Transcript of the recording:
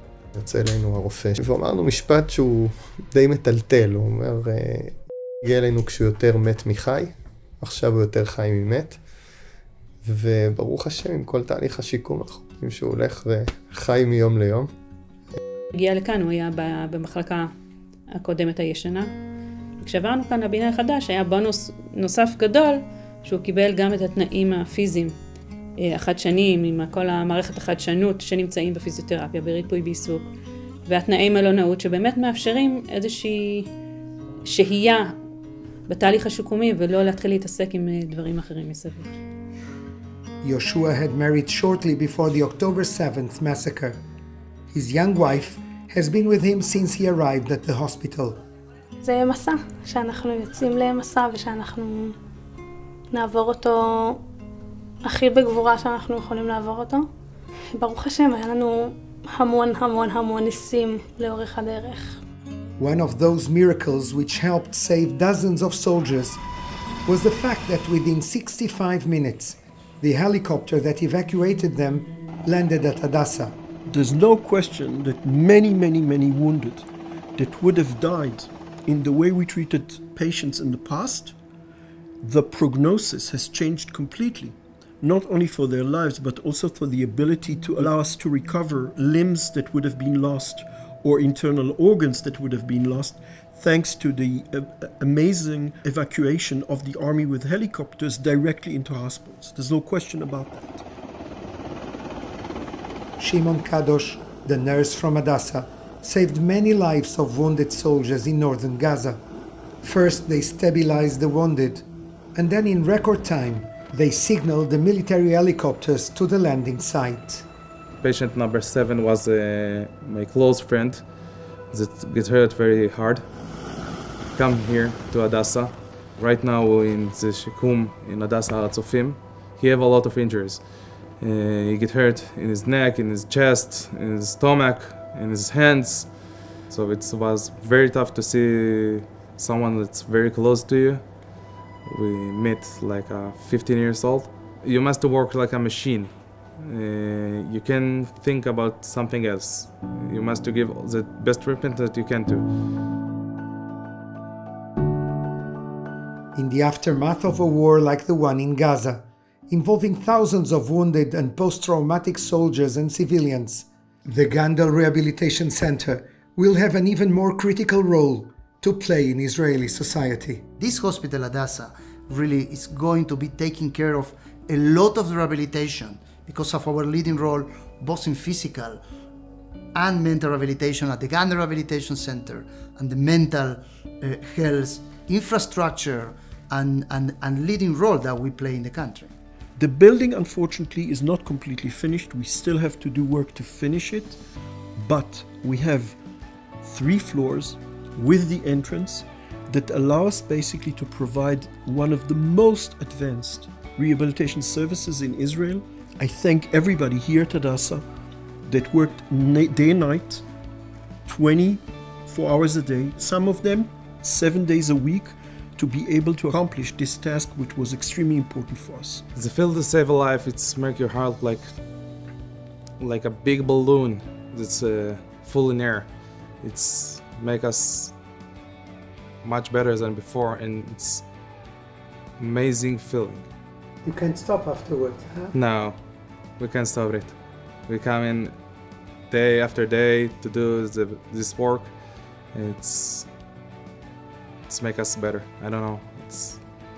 יוצא אלינו הרופא, ואמר לנו משפט שהוא די מטלטל, הוא אומר, "אה, הגיע אלינו כשהוא יותר מת מחי, עכשיו הוא יותר חי ממת, וברוך השם, עם כל תהליך השיקום, אנחנו רואים שהוא הולך וחי מיום ליום. הגיע לכאן, הוא היה במחלקה הקודמת הישנה. כשעברנו כאן לבניין החדש, היה בונוס נוסף גדול, שהוא קיבל גם את התנאים הפיזיים אה, החדשניים, עם כל המערכת החדשנות שנמצאים בפיזיותרפיה, בריפוי בעיסוק, והתנאי מלונאות שבאמת מאפשרים איזושהי שהייה בתהליך השיקומי, ולא להתחיל להתעסק עם אה, דברים אחרים מסביב. Yoshua had married shortly before the October 7th massacre. His young wife has been with him since he arrived at the hospital. זה מסע, שאנחנו יוצאים למסע ושאנחנו נעבור אותו הכי בגבורה שאנחנו יכולים לעבור אותו. ברוך השם, היה לנו המון המון המון ניסים לאורך הדרך. One of those miracles which helped save dozens of soldiers was the fact that within 65 minutes, the helicopter that evacuated them landed at Hadassah. There's no question that many, many, many wounded that would have died in the way we treated patients in the past, the prognosis has changed completely. Not only for their lives, but also for the ability to allow us to recover limbs that would have been lost or internal organs that would have been lost, thanks to the uh, amazing evacuation of the army with helicopters directly into hospitals. There's no question about that. Shimon Kadosh, the nurse from Hadassah, saved many lives of wounded soldiers in northern Gaza. First, they stabilized the wounded, and then in record time, they signaled the military helicopters to the landing site. Patient number seven was uh, my close friend that get hurt very hard. Come here to Hadassah. Right now in the Shikum in Hadassah Atzofim. He have a lot of injuries. Uh, he get hurt in his neck, in his chest, in his stomach, in his hands. So it was very tough to see someone that's very close to you. We met like uh, 15 years old. You must work like a machine. Uh, you can think about something else. You must give the best treatment that you can do. In the aftermath of a war like the one in Gaza, involving thousands of wounded and post traumatic soldiers and civilians, the Gandel Rehabilitation Center will have an even more critical role to play in Israeli society. This hospital, Hadassah, really is going to be taking care of a lot of the rehabilitation because of our leading role both in physical and mental rehabilitation at the Gandel Rehabilitation Center and the mental uh, health infrastructure and, and, and leading role that we play in the country. The building, unfortunately, is not completely finished. We still have to do work to finish it, but we have three floors with the entrance that allow us basically to provide one of the most advanced rehabilitation services in Israel. I thank everybody here at Hadassah that worked day and night, 24 hours a day, some of them seven days a week, to be able to accomplish this task, which was extremely important for us. The field to save a life, it's make your heart like like a big balloon that's uh, full in air. It's make us much better than before, and it's amazing feeling. You can't stop afterwards, huh? No, we can't stop it. We come in day after day to do the, this work. It's make us better. I don't know. It's